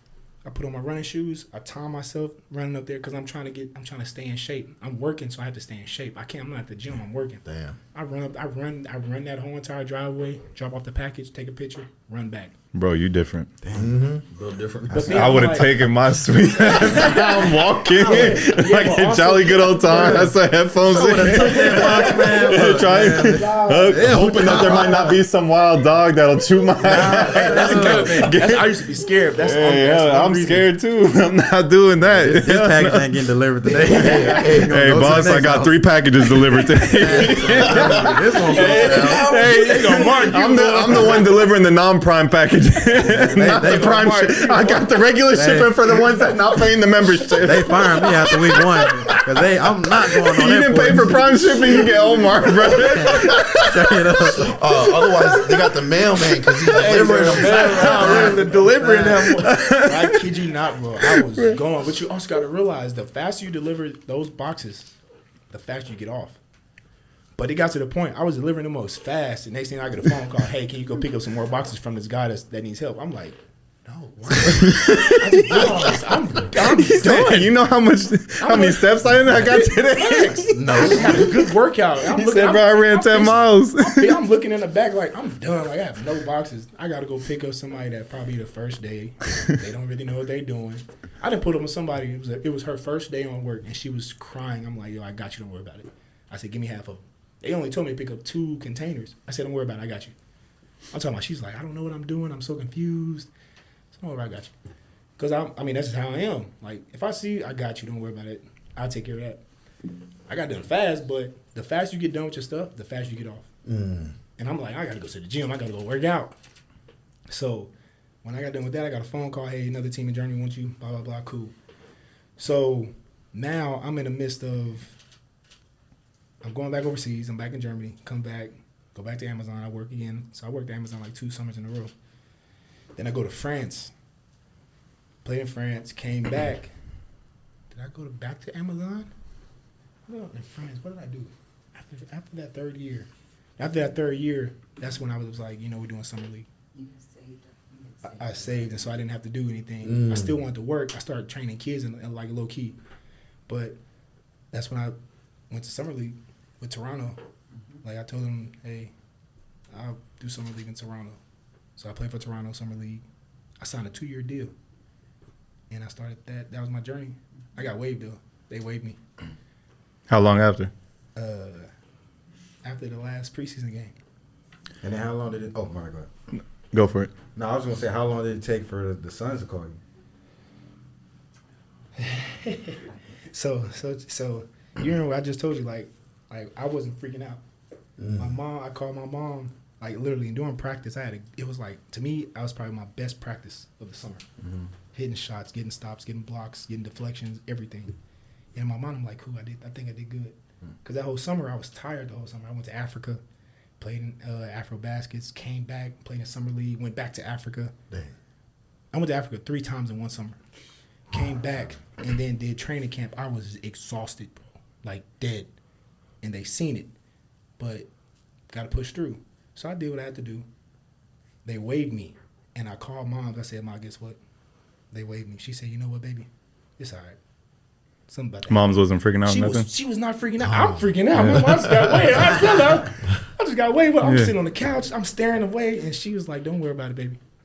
I put on my running shoes. I time myself running up there because I'm trying to get. I'm trying to stay in shape. I'm working, so I have to stay in shape. I can't. I'm not at the gym. I'm working. Damn. I run up. I run. I run that whole entire driveway. Drop off the package. Take a picture. Run back. Bro, you different. Mm-hmm. A little different. But I I'm would have like- taken my sweet ass I'm walking Yeah, like but a jolly good old time. That's the headphones in. Trying, uh, hoping that there might not be some wild dog that'll chew my ass. That's good. That's, I used to be scared. That's, Yeah, that's yeah, the I'm reason. scared too. I'm not doing that. This package ain't getting delivered today. Hey, Go to boss, the I got house. three packages delivered today. this one goes down. hey, I'm I'm the one delivering the non-prime package, not they the prime. mark Shi- I got the regular shipping for the ones that not paying the membership. They firing me after week one because they. I'm not going on. you didn't pay for prime shipping, you get Omar, bro. Check it out. Uh, otherwise, they got the mailman because he's delivering them. Wow, the delivering them. I kid you not, bro. I was going, but you also got to realize the faster you deliver those boxes, the faster you get off. But it got to the point I was delivering the most fast, and next thing I get a phone call, "Hey, can you go pick up some more boxes from this guy that's, that needs help?" I'm like, "No. I just did all this. I'm, I'm done." you know how much, how many steps I, I got today? no, I just had a good workout. I'm He looking- said, bro, I I'm- ran I'm 10 facing- miles. Yeah, I'm looking in the back like I'm done. Like I have no boxes. I gotta go pick up somebody that probably the first day. They don't really know what they're doing. I didn't put up with somebody. It was a, it was her first day on work, and she was crying. I'm like, yo, I got you. Don't worry about it. I said, give me half of them. They only told me to pick up two containers. I said, don't worry about it. I got you. I'm talking about. She's like, I don't know what I'm doing. I'm so confused. So don't worry, I got you. Cause I, I mean, that's just how I am. Like if I see, you, I got you. Don't worry about it. I'll take care of that. I got done fast, but the faster you get done with your stuff, the faster you get off. Mm. And I'm like, I gotta go to the gym. I gotta go work out. So when I got done with that, I got a phone call. Hey, another team in Germany wants you. Blah blah blah. Cool. So now I'm in the midst of. I'm going back overseas. I'm back in Germany. Come back. Go back to Amazon. I work again. So I worked at Amazon like two summers in a row. Then I go to France. Played in France. Came back. Did I go to, back to Amazon? No, in France. What did I do? After, after that third year. After that third year, that's when I was like, you know, we're doing summer league. You saved up. You I, I saved, and so I didn't have to do anything. I mm. still wanted to work. I started training kids and, and like low key, but that's when I went to summer league with Toronto. Like I told them, hey, I'll do summer league in Toronto. So I played for Toronto summer league. I signed a two year deal, and I started that. That was my journey. I got waived though. They waived me How long after? uh, after the last preseason game. And then how long did it? Oh, my God. Go for it. No, I was gonna say how long did it take for the Suns to call you? So so so you remember I just told you like like I wasn't freaking out. My mm. mom, I called my mom like literally during practice. I had a, it was like to me I was probably my best practice of the summer, mm-hmm. hitting shots, getting stops, getting blocks, getting deflections, everything. And my mom, I'm like, cool, I did. I think I did good. Mm. Cause that whole summer I was tired. The whole summer I went to Africa, played in uh, AfroBaskets, came back, played in summer league, went back to Africa. Dang. I went to Africa three times in one summer. Came back and then did training camp. I was exhausted, bro, like dead, and they seen it, but got to push through. So I did what I had to do. They waived me, and I called mom. I said, "Mom, guess what? They waived me." She said, "You know what, baby? It's all right. Something about that." Moms wasn't freaking out. She nothing. was she was not freaking out. Oh. I'm freaking out. I just got way. I, you know, I just got way. I'm Yeah. sitting on the couch. I'm staring away, and she was like, "Don't worry about it, baby.